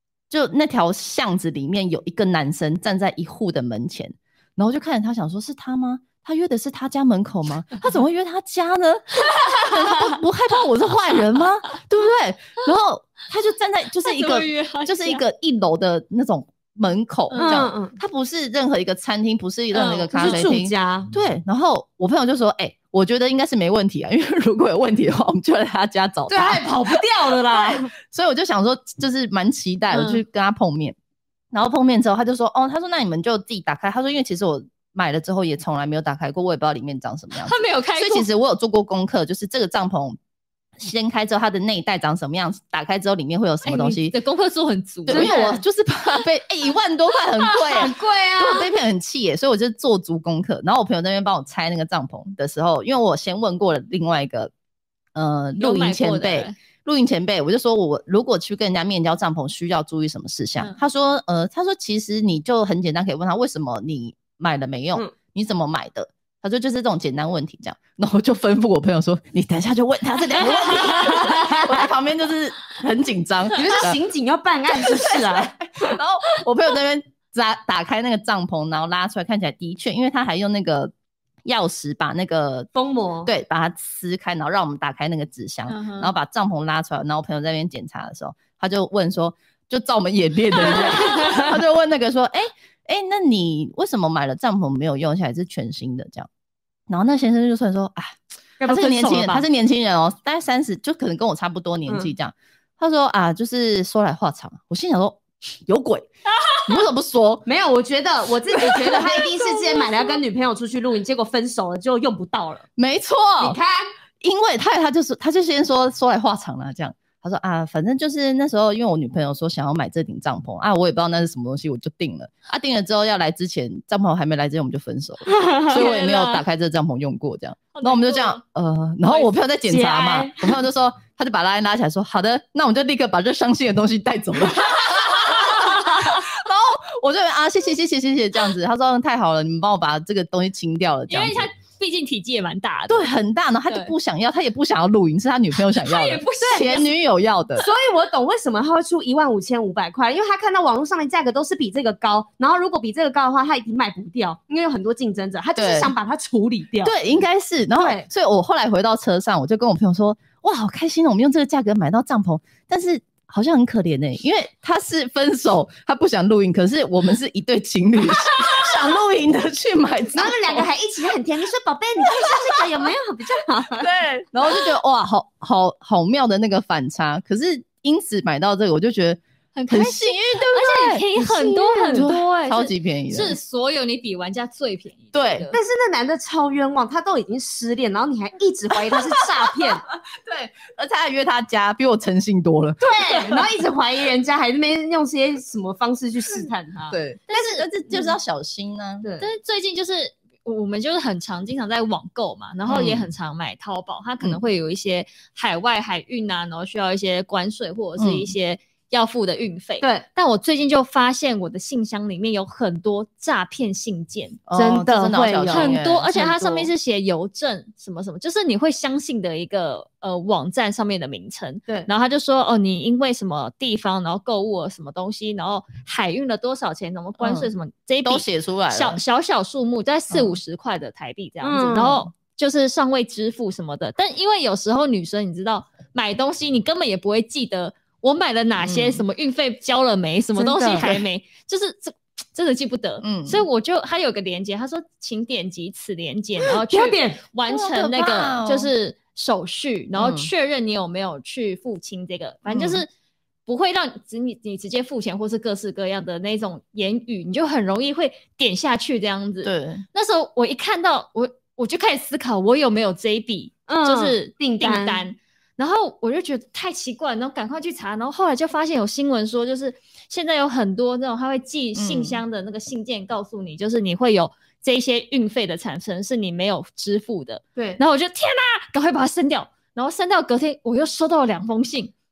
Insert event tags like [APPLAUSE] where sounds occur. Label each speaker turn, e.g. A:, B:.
A: 就那条巷子里面有一个男生站在一户的门前，然后就看着他，想说是他吗？他约的是他家门口吗？他怎么会约他家呢？ [LAUGHS] 难道不不害怕我是坏人吗？对不对？然后他就站在 [LAUGHS] 就是一
B: 他怎
A: 个
B: 么约他
A: 就是一
B: 家
A: 个一楼的那种门口这样，
C: 嗯嗯
A: 他不是任何一个餐厅，不是任何一个
B: 嗯
C: 就
A: 咖
C: 是
A: 啡
C: 住
A: 厅，
C: 家，
A: 对，然后我朋友就说：“哎、我觉得应该是没问题啊，因为如果有问题的话，我们就来他家找
C: 对，他
A: 他。
C: 也跑不掉的啦。
A: [LAUGHS] 所以我就想说，就是蛮期待
B: 嗯
A: 我去跟他碰面。然后碰面之后，他就说：“哦，他说那你们就自己打开。”他说：“因为其实我买了之后也从来没有打开过，我也不知道里面长什么样
B: [LAUGHS]
A: 子。
B: 他没有开
A: 所
B: 过，
A: 以其实我有做过功课，就是这个帐篷掀开之后，它的内袋长什么样子，打开之后里面会有什
B: 哎
A: 么东
B: 你
A: 西。
B: 的功课做很足，啊
A: 对，因啊为
B: [LAUGHS]
A: 我就是 [LAUGHS] 怕被哎一、万多块很贵、啊，
C: 很贵啊
A: [LAUGHS] 对，我被骗很气耶，所以我就做足功课。然后我朋友在那边帮我拆那个帐篷的时候，因为我先问过了另外一个呃露营前辈，露营前辈，我就说我如果去跟人家面交帐篷，需要注意什么事项？
B: 嗯
A: 他说呃，他说其实你就很简单，可以问他为什么你买了没用，
C: 嗯
A: 你怎么买的。他说就是这种简单问题这样，然后我就吩咐我朋友说，你等一下就问他这两个问题。 [LAUGHS] 我在旁边就是很紧张，
C: 你们是刑警要办案是不是啊？
A: [LAUGHS] 然后我朋友在那边打打开那个帐篷，然后拉出来，看起来的确，因为他还用那个钥匙把那个
C: 封膜，
A: 对把它撕开，然后让我们打开那个纸箱，
B: 嗯哼
A: 然后把帐篷拉出来。然后我朋友在那边检查的时候，他就问说，就照我们演练的
B: [LAUGHS]
A: 一样，他就问那个说，哎、哎、那你为什么买了帐篷没有用，而且还是全新的这样？然后那先生就算说，哎，
C: 要
A: 他
C: 不
A: 是个
C: 分
A: 年
C: 手
A: 轻人，
C: 了吧
A: 他是年轻人哦，大概三十，就可能跟我差不多年
C: 嗯
A: 纪这样。他说啊，就是说来话长，啊我心想说有鬼，
C: [LAUGHS]
A: 你为什么不说？
C: 没有，我觉得我自己觉得他一定是之前买了要跟女朋友出去露营，结果分手了就用不到了。
A: 没错，
C: 你看，
A: 因为他他就是他就先说说来话长了这样。他说啊，反正就是那时候，因为我女朋友说想要买这顶帐篷啊，我也不知道那是什么东西，我就定了。啊，定了之后要来之前，帐篷还没来之前我们就分手
C: [LAUGHS]
A: 了，所以我也没有打开这个帐篷用过这样。那我们就这样，呃，然后我朋友在检查嘛
C: 节哀，
A: 我朋友就说，他就把拉链拉起来说，好的，那我们就立刻把这伤心的东西带走了。 [LAUGHS] 然后我就啊，谢谢谢谢谢谢这样子，他说嗯太好了，你们帮我把这个东西清掉了，这
B: 因
A: 样
B: 为
A: 子
B: 他毕竟体积也蛮大的，
A: 对很大呢，然后他就
B: 对
A: 不想要，他也不想要露营，是他女朋友想要
B: 他
A: 的，
B: 也不想
A: 前女友要的，
C: 所以我懂为什么他会出一万五千五百块，因为他看到网络上的价格都是比这个高，然后如果比这个高的话，他一定卖不掉，因为有很多竞争者，他就是
A: 对
C: 想把它处理掉。
A: 对，应该是。然后
C: 对，
A: 所以我后来回到车上，我就跟我朋友说，哇，好开心哦，我们用这个价格买到帐篷，但是好像很可怜呢、因为他是分手，他不想露营，可是我们是一对情侣 [LAUGHS] 想露营的去买帐篷，
C: 然后他们两个还一起很甜蜜，说宝贝，你看一下这个有没有比较好？
B: 啊
A: 对，然后就觉得哇，好好好妙的那个反差。可是因此买到这个，我就觉得
B: 很开
A: 很
B: 心
A: 幸运，对
B: 而且便宜很多很多哎、
A: 不对？超级便宜的，
B: 是所有你比玩家最便宜的。
A: 对
C: 但是那男的超冤枉，他都已经失恋，然后你还一直怀疑他是诈骗，
A: 对，而且还约他家，比我诚信多了。
C: 对， [LAUGHS] 然后一直怀疑人家，还没用些什么方式去试探他。，
A: 对，但是但是就是
B: 嗯
A: 要小心啊呢、
C: 对
B: 但是最近就是我我们就是很常经常在网购嘛，然后也
A: 嗯
B: 很常买淘宝，它可
A: 嗯
B: 能会有一些海外海运啊，然后需要一些关税或者是一
A: 嗯
B: 些要付的运费。
C: 对，
B: 但我最近就发现我的信箱里面有很多诈骗信件，
A: 哦
C: 真的
A: 这要
C: 会有
A: 小心
B: 很
A: 欸
B: 多，而且它
C: 很
B: 上面
C: 多
B: 是写邮政什么什么，就是你会相信的一个呃网站上面的名称。
C: 对
B: 然后他就说哦，你因为什么地方，然后购物了什么东西，然后海运了多少钱，什么关税
A: 嗯
B: 什么，这一笔
A: 都写出来了。嗯
B: 小小小数目，在四五十块的台币这样子，
C: 嗯
B: 然后就是尚未支付什么的。但因为有时候女生你知道买东西，你根本也不会记得我买了哪些，
A: 嗯
B: 什么运费交了没，什么东西
C: 真的
B: 还没，就是这。真的记不得，
A: 嗯
B: 所以我就他有个连接，他说请点击此连接，
A: [LAUGHS]
B: 然后去
C: 要点
B: 完
A: 哇好可
B: 成那
A: 怕
B: 个
A: 哦
B: 就是手续，然后
A: 嗯
B: 确认你有没有去付清这个，反正就是不会让只你你直接付钱或是各式各样的那种言语，你就很容易会点下去这样子。，
A: 对，
B: 那时候我一看到我我就开始思考我有没有这一笔
C: 嗯
B: 就是
C: 订
B: 订
C: 单
B: 单。然后我就觉得太奇怪，然后赶快去查，然后后来就发现有新闻说，就是现在有很多那种他会寄信
A: 嗯
B: 箱的那个信件告诉你，就是你会有这些运费的产生是你没有支付的，
C: 对，
B: 然后我就天哪、赶快把它删掉，然后删掉隔天我又收到了两封信，